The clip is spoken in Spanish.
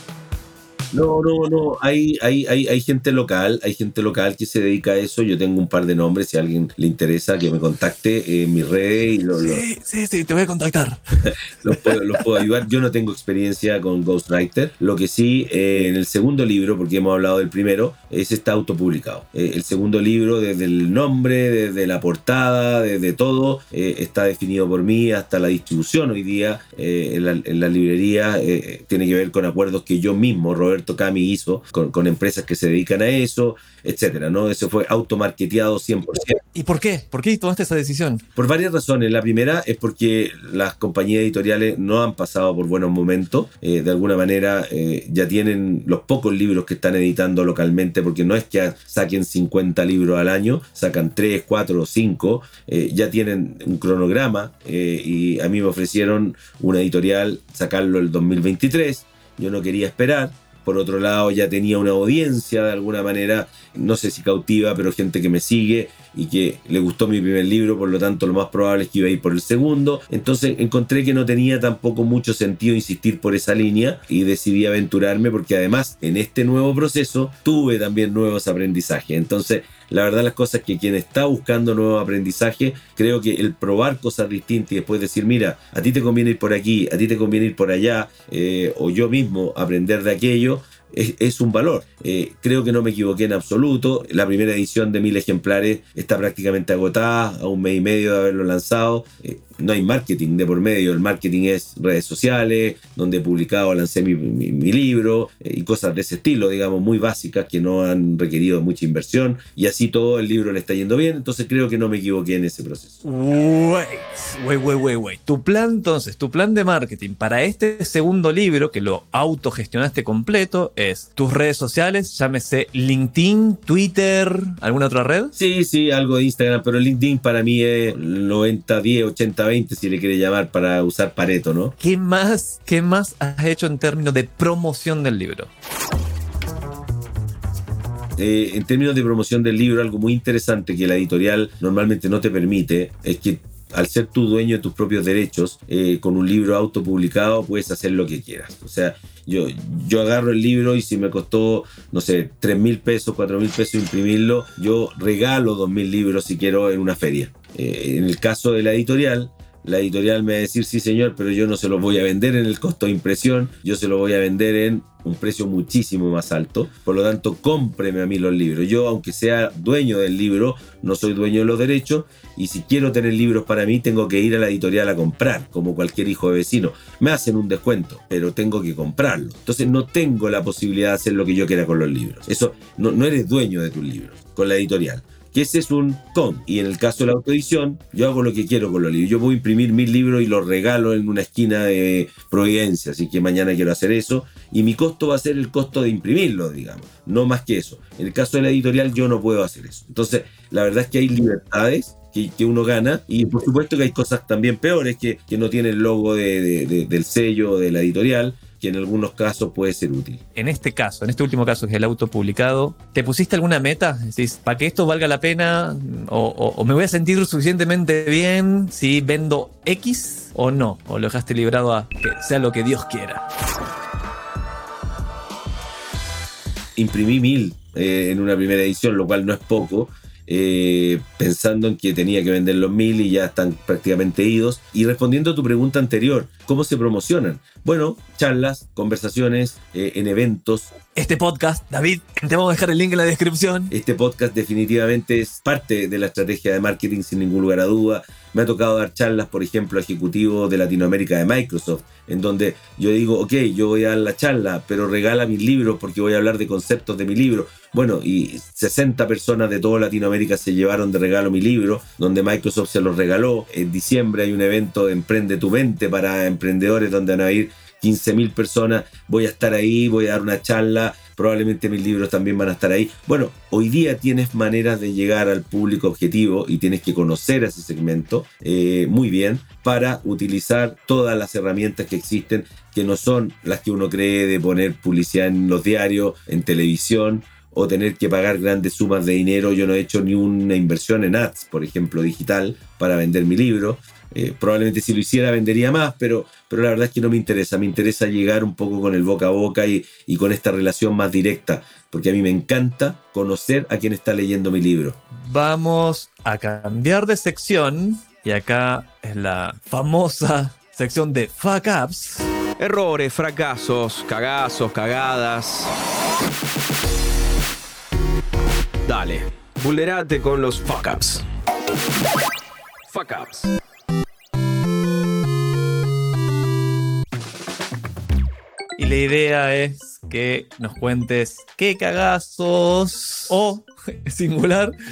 No, no, no. Hay, hay, hay, hay, gente local, hay gente local que se dedica a eso. Yo tengo un par de nombres, si a alguien le interesa que me contacte en mi red. Y lo, sí, sí, sí, te voy a contactar. los, puedo, ayudar. Yo no tengo experiencia con Ghostwriter. Lo que sí, eh, en el segundo libro, porque hemos hablado del primero, ese está autopublicado. Eh, el segundo libro, desde el nombre, desde la portada, desde todo, eh, está definido por mí hasta la distribución hoy día en la, en, la, librería. tiene que ver con acuerdos que yo mismo, Roberto, Roberto Cami hizo con, con empresas que se dedican a eso, etcétera, ¿no? Eso fue automarketeado 100%. ¿Y por qué? ¿Por qué tomaste esa decisión? Por varias razones. La primera es porque las compañías editoriales no han pasado por buenos momentos. Eh, de alguna manera eh, ya tienen los pocos libros que están editando localmente, porque no es que saquen 50 libros al año, sacan 3, 4 o 5. ya tienen un cronograma y a mí me ofrecieron una editorial sacarlo el 2023. Yo no quería esperar por otro lado, ya tenía una audiencia de alguna manera, no sé si cautiva, pero gente que me sigue y que le gustó mi primer libro, por lo tanto lo más probable es que iba a ir por el segundo. Entonces encontré que no tenía tampoco mucho sentido insistir por esa línea y decidí aventurarme porque además en este nuevo proceso tuve también nuevos aprendizajes. Entonces la verdad las cosas que quien está buscando nuevo aprendizaje, creo que el probar cosas distintas y después decir, mira, a ti te conviene ir por aquí, a ti te conviene ir por allá, eh, o yo mismo aprender de aquello, es, un valor. Eh, creo que no me equivoqué en absoluto. La primera edición de mil ejemplares está prácticamente agotada, a un mes y medio de haberlo lanzado. Eh, no hay marketing de por medio, el marketing es redes sociales, donde he publicado, lancé mi, libro eh, y cosas de ese estilo, digamos, muy básicas que no han requerido mucha inversión y así todo el libro le está yendo bien, entonces creo que no me equivoqué en ese proceso. Wait, wait, wait, wait, wait. Tu plan entonces, tu plan de marketing para este segundo libro, que lo autogestionaste completo, es tus redes sociales, llámese LinkedIn, Twitter, ¿alguna otra red? Sí, sí, algo de Instagram, pero LinkedIn para mí es 90, 10, 80 20 si le quiere llamar, para usar Pareto, ¿no? ¿Qué más, qué más has hecho en términos de promoción del libro? Eh, en términos de promoción del libro, algo muy interesante que la editorial normalmente no te permite es que al ser tú dueño de tus propios derechos, eh, con un libro autopublicado puedes hacer lo que quieras. O sea, yo, yo agarro el libro y si me costó, no sé, 3 mil pesos, 4 mil pesos imprimirlo, yo regalo 2 mil libros si quiero en una feria. Eh, en el caso de la editorial, la editorial me va a decir, sí señor, pero yo no se los voy a vender en el costo de impresión, yo se los voy a vender en un precio muchísimo más alto. Por lo tanto, cómpreme a mí los libros. Yo, aunque sea dueño del libro, no soy dueño de los derechos. Y si quiero tener libros para mí, tengo que ir a la editorial a comprar, como cualquier hijo de vecino. Me hacen un descuento, pero tengo que comprarlo. Entonces no tengo la posibilidad de hacer lo que yo quiera con los libros. Eso, no, no eres dueño de tus libros con la editorial que ese es un con. Y en el caso de la autoedición, yo hago lo que quiero con los libros. Yo a imprimir mil libros y los regalo en una esquina de Providencia, así que mañana quiero hacer eso. Y mi costo va a ser el costo de imprimirlo, digamos, no más que eso. En el caso de la editorial, yo no puedo hacer eso. Entonces, la verdad es que hay libertades que, uno gana. Y por supuesto que hay cosas también peores que, que no tienen el logo del sello de la editorial que en algunos casos puede ser útil. En este caso, en este último caso, que es el auto publicado, ¿te pusiste alguna meta? Decís, para que esto valga la pena, o, me voy a sentir suficientemente bien si vendo X o no, o lo dejaste librado a que sea lo que Dios quiera. Imprimí mil eh, en una primera edición, lo cual no es poco. Eh, pensando en que tenía que vender los mil y ya están prácticamente idos. Y respondiendo a tu pregunta anterior, ¿cómo se promocionan? Bueno, charlas, conversaciones, eh, en eventos. Este podcast, David, te vamos a dejar el link en la descripción. Este podcast definitivamente es parte de la estrategia de marketing sin ningún lugar a duda. Me ha tocado dar charlas, por ejemplo, a ejecutivos de Latinoamérica de Microsoft, en donde yo digo, ok, yo voy a dar la charla, pero regala mis libros porque voy a hablar de conceptos de mi libro. Bueno, y 60 personas de toda Latinoamérica se llevaron de regalo mi libro, donde Microsoft se los regaló. En diciembre hay un evento de Emprende tu Mente para emprendedores donde van a ir 15.000 personas, voy a estar ahí, voy a dar una charla, probablemente mis libros también van a estar ahí. Bueno, hoy día tienes maneras de llegar al público objetivo y tienes que conocer ese segmento eh, muy bien para utilizar todas las herramientas que existen, que no son las que uno cree de poner publicidad en los diarios, en televisión o tener que pagar grandes sumas de dinero. Yo no he hecho ni una inversión en ads, por ejemplo, digital, para vender mi libro. Eh, probablemente si lo hiciera vendería más, pero, pero la verdad es que no me interesa. Me interesa llegar un poco con el boca a boca y, y con esta relación más directa, porque a mí me encanta conocer a quien está leyendo mi libro. Vamos a cambiar de sección y acá es la famosa sección de fuck ups. Errores, fracasos, cagazos, cagadas. Dale, vulnerate con los fuck ups. Fuck ups. Y la idea es que nos cuentes qué cagazos o singular